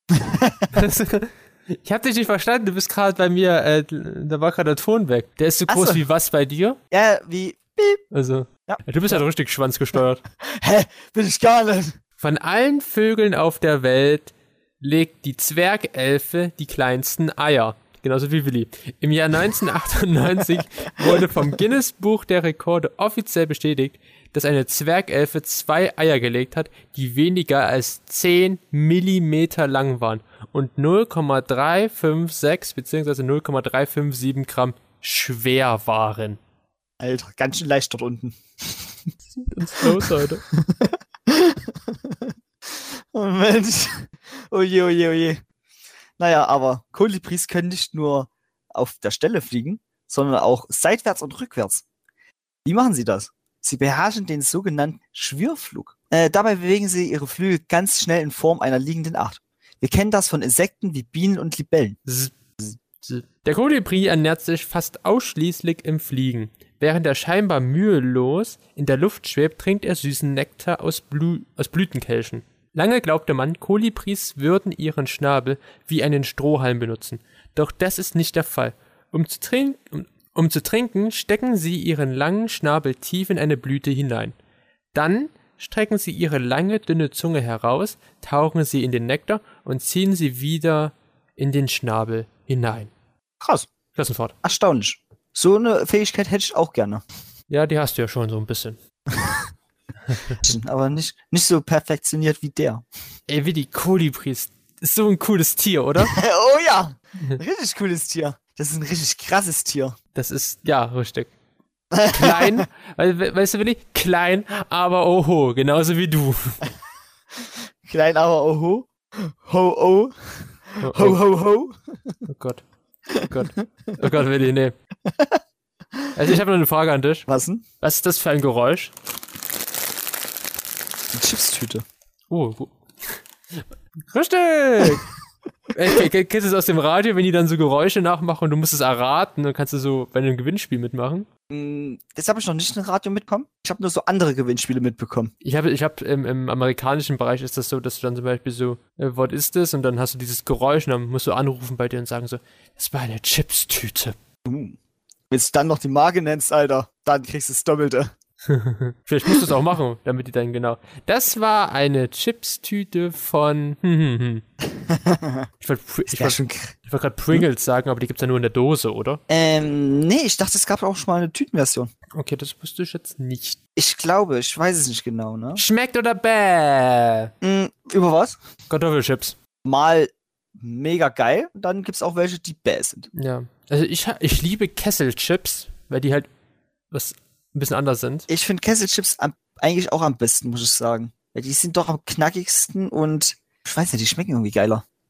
ich hab dich nicht verstanden, du bist gerade bei mir, äh, da war gerade der Ton weg. Der ist so groß so. wie was bei dir? Ja, wie. Piep. Also, Ja. du bist ja richtig schwanzgesteuert. Hä? Bin ich gar nicht. Von allen Vögeln auf der Welt legt die Zwergelfe die kleinsten Eier. Genauso wie Willi. Im Jahr 1998 wurde vom Guinness Buch der Rekorde offiziell bestätigt, dass eine Zwergelfe zwei Eier gelegt hat, die weniger als 10 Millimeter lang waren und 0,356 bzw. 0,357 Gramm schwer waren. Alter, ganz schön leicht dort unten. Ganz los, Leute. Oh Mensch. Oje, oje, oje. Naja, aber Kolibris können nicht nur auf der Stelle fliegen, sondern auch seitwärts und rückwärts. Wie machen sie das? Sie beherrschen den sogenannten Schwirrflug. Äh, dabei bewegen sie ihre Flügel ganz schnell in Form einer liegenden Acht. Wir kennen das von Insekten wie Bienen und Libellen. Der Kolibri ernährt sich fast ausschließlich im Fliegen. Während er scheinbar mühelos in der Luft schwebt, trinkt er süßen Nektar aus, Blü aus Blütenkelchen. Lange glaubte man, Kolibris würden ihren Schnabel wie einen Strohhalm benutzen. Doch das ist nicht der Fall. Um zu, trink um, um zu trinken, stecken sie ihren langen Schnabel tief in eine Blüte hinein. Dann strecken sie ihre lange, dünne Zunge heraus, tauchen sie in den Nektar und ziehen sie wieder in den Schnabel hinein. Krass. Klassenfahrt. Erstaunlich. So eine Fähigkeit hätte ich auch gerne. Ja, die hast du ja schon so ein bisschen. Aber nicht, nicht so perfektioniert wie der. Ey, wie die Kolibris. Ist so ein cooles Tier, oder? oh ja. Richtig cooles Tier. Das ist ein richtig krasses Tier. Das ist, ja, richtig. Klein, we we- weißt du, Willi? Klein, aber oho, genauso wie du. Klein, aber oho. Ho, oh. Oh, Ho, oh, ho, ho. oh Gott. Oh Gott. Oh Gott, Willi, nee. Also ich habe noch eine Frage an dich. Was denn? Was ist das für ein Geräusch? Die Chipstüte. Oh, wo? Richtig! Ey, kennst du das aus dem Radio, wenn die dann so Geräusche nachmachen und du musst es erraten, dann kannst du so bei einem Gewinnspiel mitmachen? Hm, Das habe ich noch nicht im Radio mitbekommen. Ich habe nur so andere Gewinnspiele mitbekommen. Ich habe, ich habe im, im amerikanischen Bereich ist das so, dass du dann zum Beispiel so, äh, was ist das? Und dann hast du dieses Geräusch und dann musst du anrufen bei dir und sagen so, das war eine Chipstüte. Wenn du dann noch die Marke nennst, Alter, dann kriegst du das Doppelte. Vielleicht musst du es auch machen, damit die dann genau. Das war eine Chipstüte von. Hm, hm, hm. Ich wollte wollt, wollt gerade Pringles sagen, aber die gibt's ja nur in der Dose, oder? ähm, nee, ich dachte, es gab auch schon mal eine Tütenversion. Okay, das wusste ich jetzt nicht. Ich glaube, ich weiß es nicht genau, ne? Schmeckt oder bäh? Hm, über was? Kartoffelchips. Mal mega geil, und dann gibt's auch welche, die bäh sind. Ja. Also ich, ich liebe Kesselchips, weil die halt was ein bisschen anders sind. Ich finde Kesselchips am, eigentlich auch am besten, muss ich sagen. Weil die sind doch am knackigsten und ich weiß nicht, die schmecken irgendwie geiler.